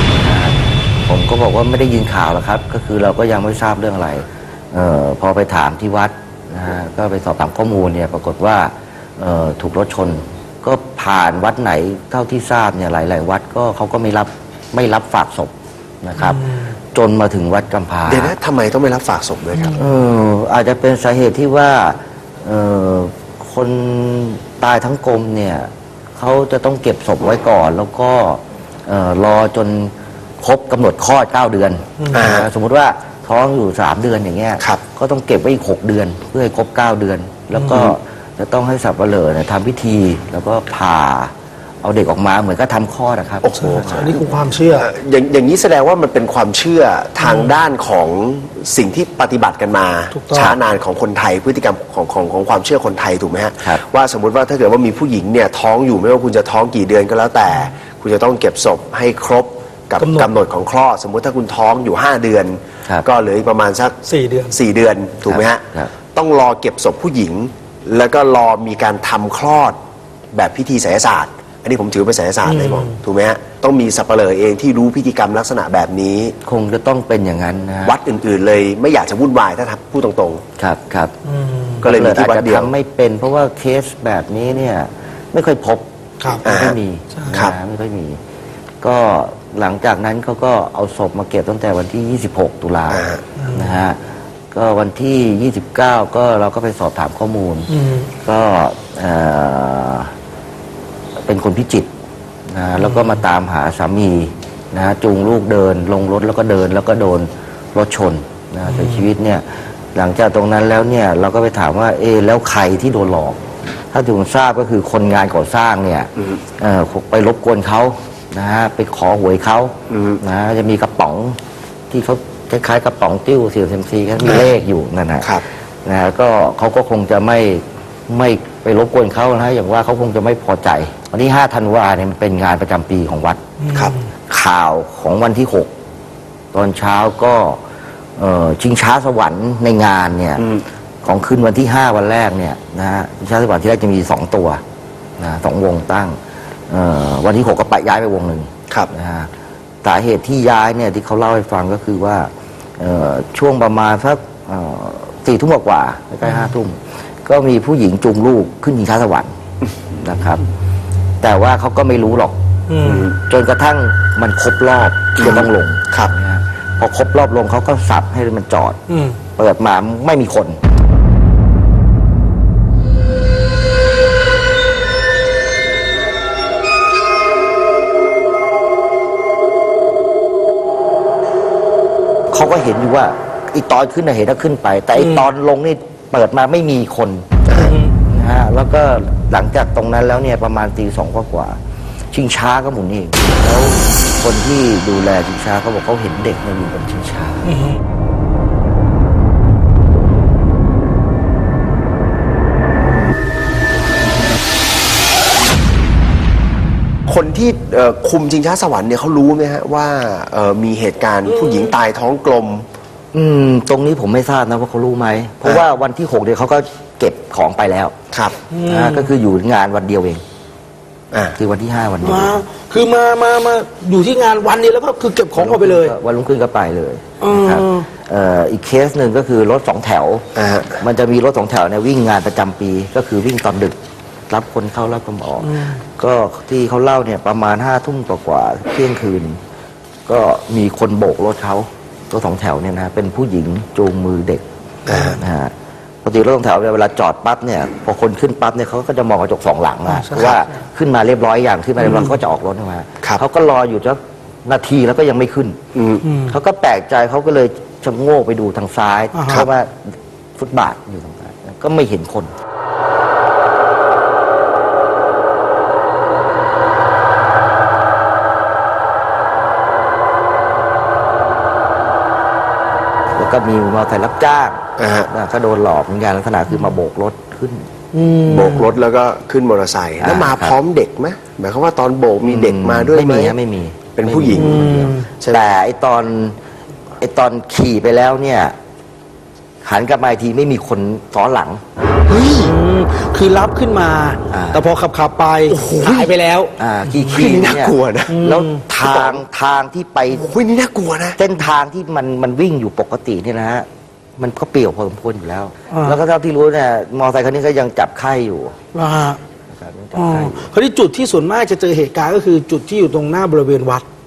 ผมก็บอกว่าไม่ได้ยินข่าวหรอกครับ ก็คือเราก็ยังไม่ทราบเรื่องอะไรเออพอไปถามที่วัดนะฮะก็ไปสอบถามข้อมูลเนี่ยปรากฏว่าเออถูกรถชน ก็ผ่านวัดไหนเท่าที่ทราบเนี่ยหลาย ๆ วัดก็เขาก็ไม่รับไม่รับฝากศพนะครับ จนมาถึงวัดกำพร้า เดี๋ยวนะทำไมต้องไม่รับฝากศพด้วยครับ เอออาจจะเป็นสาเหตุที่ว่าเออคนตายทั้งกลมเนี่ยเขาจะต้องเก็บศพไว้ก่อน แล้วก็เอ่อรอจน ครบกำหนดคลอด 9 เดือนอ่านะสมมุติว่าท้องอยู่ 3 เดือนอย่างเงี้ยครับก็ต้องเก็บไว้อีก 6 เดือน เพื่อให้ครบ 9 เดือน แล้วก็จะต้องให้สับปะเหร่อเนี่ยทำพิธีแล้วก็ผ่าเอาเด็กออกมาเหมือนก็ทำคลอดอะครับ โอ้โห อันนี้คือความเชื่อเอ่อ อย่างอย่างนี้แสดงว่ามันเป็นความเชื่อทางด้านของสิ่งที่ปฏิบัติกันมา ถูกต้อง ช้านานของคนไทยพฤติกรรมของของของความเชื่อคนไทยถูกไหมฮะครับ ว่าสมมุติว่าถ้าเกิดว่ามีผู้หญิงเนี่ยท้องอยู่ไม่ว่าคุณจะท้องกี่เดือนก็แล้วแต่ คุณจะต้องเก็บศพให้ครบ กับกำหนดกำหนดของคลอดสมมุติถ้าคุณท้องอยู่ 5 เดือน ครับก็เหลืออีกประมาณสักสี่เดือน สี่เดือนถูกไหมฮะ ครับ ต้องรอเก็บศพผู้หญิง แล้วก็รอมีการทำคลอดแบบพิธีไสยศาสตร์ อันนี้ผมถือเป็นไสยศาสตร์เลยมองถูกไหมฮะต้องมีสับเปลอเองที่รู้พิธีกรรมลักษณะแบบนี้ คงจะต้องเป็นอย่างนั้นนะฮะวัดอื่นๆ เลยไม่อยากจะวุ่นวายถ้าทำพูดตรง ครับครับๆ ก็เลยมีที่วัดเดียว อาจจะทำไม่เป็น เพราะว่าเคสแบบนี้เนี่ย ไม่ค่อยพบครับ ไม่ค่อยมีใช่ครับนะไม่ค่อยมี ก็ หลังจากนั้นเขาก็เอาศพมาเก็บตั้งแต่วันที่ 26 ตุลาอ่า นะฮะก็วันที่ 29 ก็เราก็ไปสอบถามข้อมูล อืม ก็เอ่อเป็นคนพิจิตรนะแล้วก็มาตามหาสามีนะจูงลูกเดิน ลงรถแล้วก็เดินแล้วก็โดนรถชนนะเสียชีวิตเนี่ยหลังจากตรงนั้นแล้วเนี่ยเราก็ไปถามว่าเอะแล้วใครที่โดนหลอก ถ้าถึงทราบก็คือคนงานก่อสร้างเนี่ยเอ่อไปรบกวนเขา นะฮะไปขอหวยเขาอืมนะจะมีกระป๋องที่เขาคล้ายๆกระป๋องติ้วเสี่ยวเซยมซีก็มีเลขอยู่นั่นนะ ครับ นะฮะก็เขาก็คงจะไม่ไม่ไปรบกวนเขานะฮะอย่างว่าเขาคงจะไม่พอใจ วันที่5ธันวาเนี่ยมันเป็นงานประจำปีของวัด ครับ ข่าวของวันที่ 6 ตอนเช้าก็เอ่อชิงช้าสวรรค์ในงานเนี่ยอืม ของคืนวันที่ 5 วันแรกเนี่ยนะฮะชิงช้าสวรรค์ที่แรกจะมี 2 ตัวนะสองวงตั้งเอ่อ วันที่หกก็ไปย้ายไปวงหนึ่งครับนะฮะสาเหตุที่ย้ายเนี่ยที่เขาเล่าให้ฟังก็คือว่าเอ่อช่วงประมาณสักเอ่อสี่ทุ่มกว่าๆใกล้ๆห้าทุ่มก็มีผู้หญิงจูงลูกขึ้นชิงช้าสวรรค์นะครับ แต่ว่าเขาก็ไม่รู้หรอกอืมจนกระทั่งมันครบรอบที่จะต้องลงครับนะฮะพอครบรอบลงเขาก็สับให้มันจอดอืมเปิดมาไม่มีคน เขาก็เห็นอยู่ว่าไอีตอนขึ้นน่ะเห็นว่าขึ้นไป แต่ไออืมตอนลงนี่เปิดมาไม่มีคนนะฮะแล้วก็หลังจากตรงนั้นแล้วเนี่ยประมาณตีสองกว่าๆชิงช้าก็หมุนเองแล้วคนที่ดูแลชิงช้าเขาบอกเขาเห็นเด็กเนี่ยอยู่บนชิงช้า คนที่เอ่อคุมชิงช้าสวรรค์เนี่ยเขารู้ไหมฮะว่าเอ่อมีเหตุการณ์ผู้หญิงตายท้องกลม อืม ตรงนี้ผมไม่ทราบนะว่าเขารู้ไหม เพราะว่าวันที่หกเนี่ยเขาก็เก็บของไปแล้วครับนะฮะก็คืออยู่งานวันเดียวเอง อ่า คือวันที่ห้าวันเดียวมาคือมามามาอยู่ที่งานวันนี้แล้วก็คือเก็บของออกไปเลย วันรุ่งขึ้นก็ไปเลยอืมนะครับเอ่ออีกเคสหนึ่งก็คือรถสองแถว อ่าฮะ มันจะมีรถสองแถวเนี่ยวิ่งงานประจำปีก็คือวิ่งตอนดึก รับคนเข้ารับคนออก ก็ที่เขาเล่าเนี่ยประมาณห้าทุ่มกว่าๆเที่ยงคืน ก็มีคนโบกรถเขารถสองแถวเนี่ยนะเป็นผู้หญิงจูงมือเด็กอ่านะฮะปกติรถสองแถวเนี่ยเวลาจอดปั๊บเนี่ยพอคนขึ้นปั๊บเนี่ยเขาก็จะมองกระจกสองหลังอ่าอะใช่ว่าขึ้นมาเรียบร้อยอย่างขึ้นมาเรียบร้อยเขาก็จะออกรถมาครับเขาก็รออยู่สักนาทีแล้วก็ยังไม่ขึ้นอืมอืมเขาก็แปลกใจเขาก็เลยชะโงกไปดูทางซ้ายอ่าฮะเพราะว่าฟุตบาทอยู่ทางซ้ายก็ไม่เห็นคน ก็มีมอเตอร์ไซค์รับจ้างอ่าฮะ นะก็โดนหลอกเหมือนกันลักษณะคือมาโบกรถขึ้นอืมโบกรถแล้วก็ขึ้นมอเตอร์ไซค์แล้วมาอ่าครับ พร้อมเด็กไหมหมายความว่าตอนโบกมีเด็กมาด้วยไม่ไหมมีฮะไม่มีเป็นผู้หญิงไม่มีอืมใช่ไหม แต่ไอตอนไอตอนขี่ไปแล้วเนี่ยหันกลับมาอีกทีไม่มีคนซ้อนหลัง เฮ้ยอืมคือรับขึ้นมา อ่า แต่พอขับขับๆไปโอ้โหหายไปแล้ว อ่าขี่เฮ้ยขี่นี่เนี่ยน่ากลัวนะ แล้วทางทางที่ไปเฮ้ยนี่น่ากลัวนะ เส้นทางที่มันมันวิ่งอยู่ปกติเนี่ยนะฮะ มันก็เปลี่ยวพอสมควรอยู่แล้ว อ่า แล้วก็เท่าที่รู้เนี่ยมอเตอร์ไซค์คันนี้ก็ยังจับไข้อยู่นะฮะนะครับยังจับอ๋อไข้อยู่ คราวนี้จุดที่ส่วนมากจะเจอเหตุการณ์ก็คือจุดที่อยู่ตรงหน้าบริเวณวัด